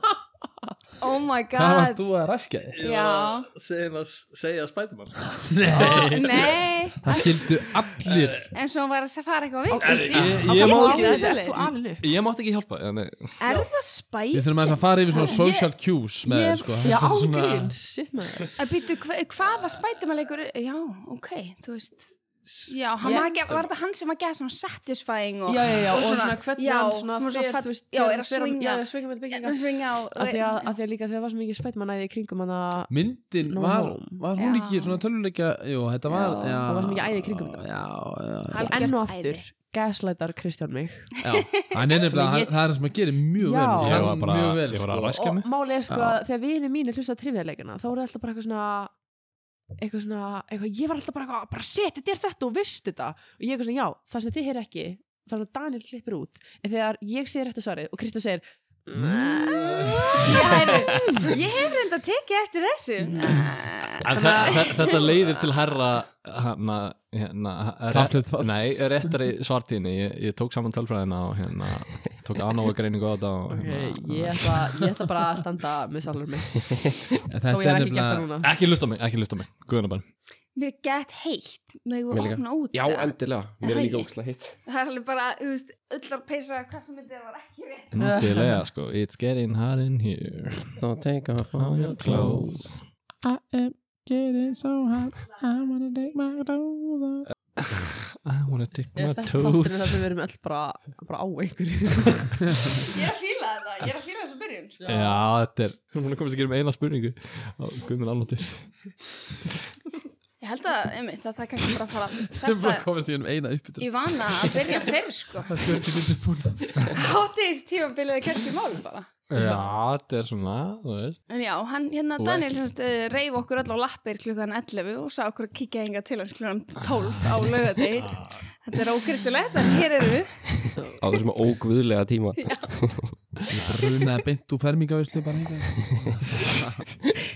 oh my Það god, varst þú að raskja þig já, segja, segja Spiderman ó, nei, Það skildu allir eins og hún var að fara eitthvað vilt. ég- ég ég má skil það ekki- Þetta ert svoleiðis. þú alinn upp ég mátti ekki hjálpa já, nei. Er það Við spæt? þurfum aðeins að fara yfir svona social cues með þér Ég- sko Já, Þetta er svona- ágrín, shit maður Að býtu, hvaða spætum að leikur Já, ok, þú veist Já, hann Ég- var, ekki, var þetta hann sem að gera svona satisfying og já, já, já, og svona, hvernig já, hann svona hún var fer, fall- þú veist, já, þegar er að fer- svinga já, já, svinga með bygginga að svinga á af því að, að því að líka þegar var svo mikið spætmannæði í kringum hann að Myndin No var, Home. var hún Já. ekki svona tölvuleikja Jú, þetta var Já, það var svo mikið æði í kringum þetta. Já, já, Algjört enn og æði. aftur gaslætar Kristján mig já Hann er nefnilega, Ég- hann- það er það sem að gera mjög Já. vel Ég Ég Hann var bara, mjög vel, ég var sko. að ræskja mig og málið er sko að þegar vinið mínir hlusta á trivjaleikina þá voru það alltaf bara eitthvað svona eitthvað svona, eitthvað, ég var alltaf bara eitthvað bara shit, þetta er þetta og vist þetta og ég eitthvað svona, já, það sem þið heyr ekki þannig að Daniel klippir út en þegar ég segir þetta svarið og Kristján segir Mm. Ég, heyrðu, ég hef reynda tekið eftir þessu En þe- þe- þetta leiðir til herra hana, hérna Taflið rétt- tafls. Nei, réttari svartíðinni ég, ég tók saman tölfræðina og hérna tók anóa greiningu á þetta og, okay, hérna, ég, ætla, ég ætla bara að standa með sjálfur mig Þetta þó ég er hef ekki gert það nefnilega núna Ekki lusta mig, ekki lusta mig, guðunabann Mér er gett heitt Mér Mér er líka. opna út Já, eða? endilega, mér er Nei. líka ókslega hitt Það er alveg bara, þú veist, öllar peysa hvað sem þetta var ekki rétt Endilega, sko, it's getting hot in here So take off all your clothes. I am getting so hot I wanna take my clothes off I wanna take my Ég ætla þetta þátturinn þar toes sem við erum öll bara, bara á einhverju Ég er að fíla þetta, ég er að fíla þessu byrjun sko. Já, þetta er, hún er komið sér um eina spurningu Guðminn alveg Ég held að, einmitt, að það er kannski bara að fara að Við erum bara festa komin til um eina uppbytun í vana að byrja fyrr, sko Hátiðis tímabilið er kannski mál bara Já, þetta er svona, þú veist En já, hann, hérna Og Daniel semst, uh, reif okkur öll á lappir klukkan 11 og sá okkur að kíkja hinga til hans klukkan 12 á laugardegi Þetta er ókristilegt, en hér eru við Á þessum óguðlega tíma Brunaði beint úr fermingavislu bara eitthvað